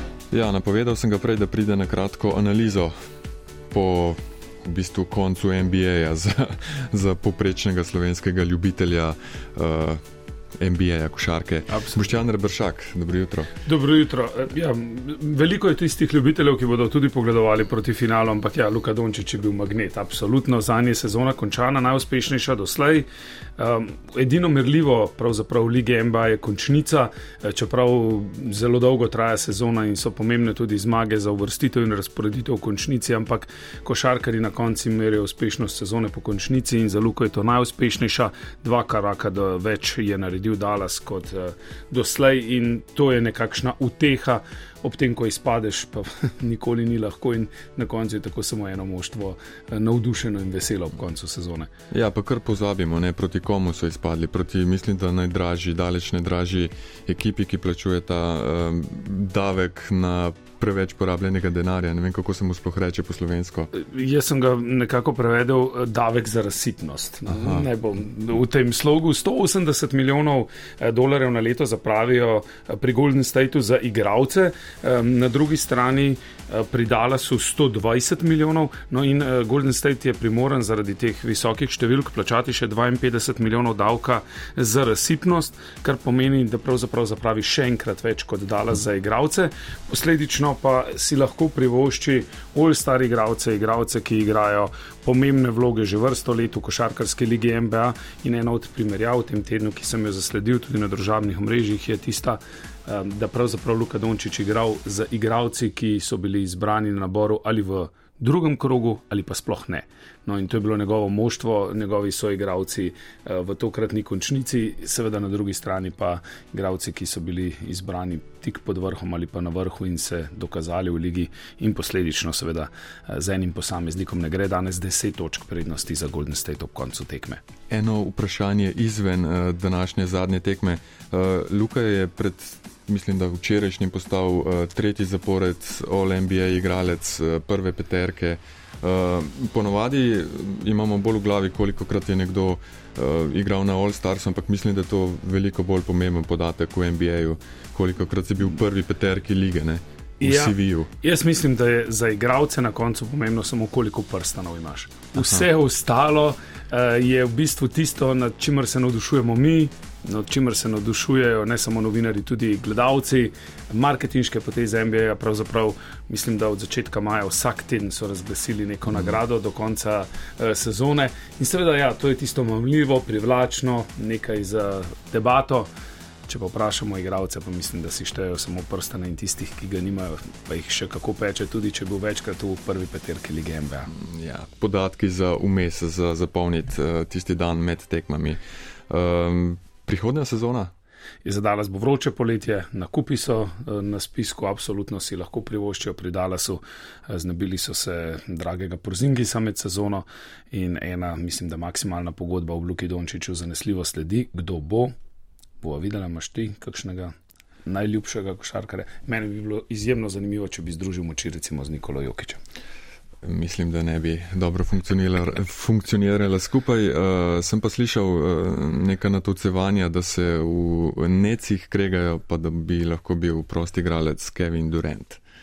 Ja, napovedal sem ga prej, da pride na kratko analizo po v bistvu koncu NBA-ja za, za poprečnega slovenskega ljubitelja. Uh, NBA, košarke. Boštjan Rebršak, dobro jutro. Dobro jutro. Ja, veliko je tistih ljubiteljev, ki bodo tudi pogledovali proti finalu, ampak ja, Luka Dončić je bil magnet. Absolutno, za njih je sezona končana, najuspešnejša doslej. Um, edino merljivo pravzaprav v Ligi NBA je končnica, eh, čeprav zelo dolgo traja sezona in so pomembne tudi zmage za uvrstitev in razporeditev v končnici, ampak košarkari na koncu merijo uspešnost sezone po končnici in za Luko je to najuspešnejša, dva karaka, da več je naredil naredil Dallas kot uh, doslej, in to je nekakšna uteha, ob tem, ko izpadeš, pa nikoli ni lahko, in na koncu je tako samo eno moštvo uh, navdušeno in veselo ob koncu sezone. Ja, pa kar pozabimo, ne, proti komu so izpadli, proti mislim, da najdražji, daleč najdražji ekipi, ki plačuje ta um, davek na preveč porabljenega denarja. Ne vem, kako se mu sploh reče po slovensko. Jaz sem ga nekako prevedel eh, davek za razsipnost. Bom, v tem slogu 180 milijonov eh, dolarjev na leto zapravijo eh, pri Golden Stateu za igravce, na drugi strani pri Dallasu 120 milijonov, no in Golden State je primoran zaradi teh visokih številk plačati še 52 milijonov davka za razsipnost, kar pomeni, da pravzaprav zapravi še enkrat več kot Dallas za igravce. Posledično pa si lahko privošči bolj stari igravce, igravce, ki igrajo pomembne vloge že vrsto let v košarkarski ligi NBA. In ena od primerjav v tem tednu, ki sem jo zasledil tudi na družabnih mrežjih, je tista, da pravzaprav Luka Dončić igral z igravci, ki so bili izbrani na naboru ali v drugem krogu ali pa sploh ne. No, in to je bilo njegovo moštvo, njegovi soigravci eh, v tokratni končnici, seveda na drugi strani pa igravci, ki so bili izbrani tik pod vrhom ali pa na vrhu in se dokazali v ligi, in posledično, seveda, eh, z enim posameznikom ne gre danes 10 točk prednosti za Golden State ob koncu tekme. Eno vprašanje izven uh, današnje zadnje tekme. Luka je pred mislim, da včerajšnji postal uh, tretji zapored All-NBA igralec uh, prve peterke. Uh, ponovadi imamo bolj v glavi, koliko krat je nekdo uh, igral na All-Stars, ampak mislim, da je to veliko bolj pomemben podatek v NBA-ju, koliko krat si bil v prvi peterki lige. Ne? Ja, jaz mislim, da je za igralce na koncu pomembno samo, koliko prstanov imaš. Vse Aha. ostalo uh, je v bistvu tisto, nad čimer se navdušujemo mi, nad čimer se navdušujejo ne samo novinari, tudi gledalci, marketinške poteze MBA. Pravzaprav mislim, da od začetka maja vsak teden so razglasili neko nagrado do konca uh, sezone. In seveda, ja, to je tisto mamljivo, privlačno, nekaj za debato. Če pa vprašamo igralce, pa mislim, da si štejejo samo prstane in tistih, ki ga nimajo, pa jih še kako peče, tudi če bo večkrat v prvi peterki lige MBA. Ja, podatki za umes, za zapolniti uh, tisti dan med tekmami. Um, prihodnja sezona? Je zadala bo vroče poletje, nakupi so eh, na spisku, absolutno si lahko privoščijo pri Dalasu. Eh, znebili so se dragega porzingisa med sezono in ena, mislim, da maksimalna pogodba v Luki Dončiću zanesljivo sledi. Kdo bo? Bo videla, imaš ti kakšnega najljubšega košarkarja. Meni bi bilo izjemno zanimivo, če bi združil moči recimo z Nikolo Jokičem. Mislim, da ne bi dobro funkcionirala, funkcionirala skupaj. Uh, sem pa slišal uh, neka natocevanja, da se v necih kregajo, pa da bi lahko bil prosti igralec Kevin Durant.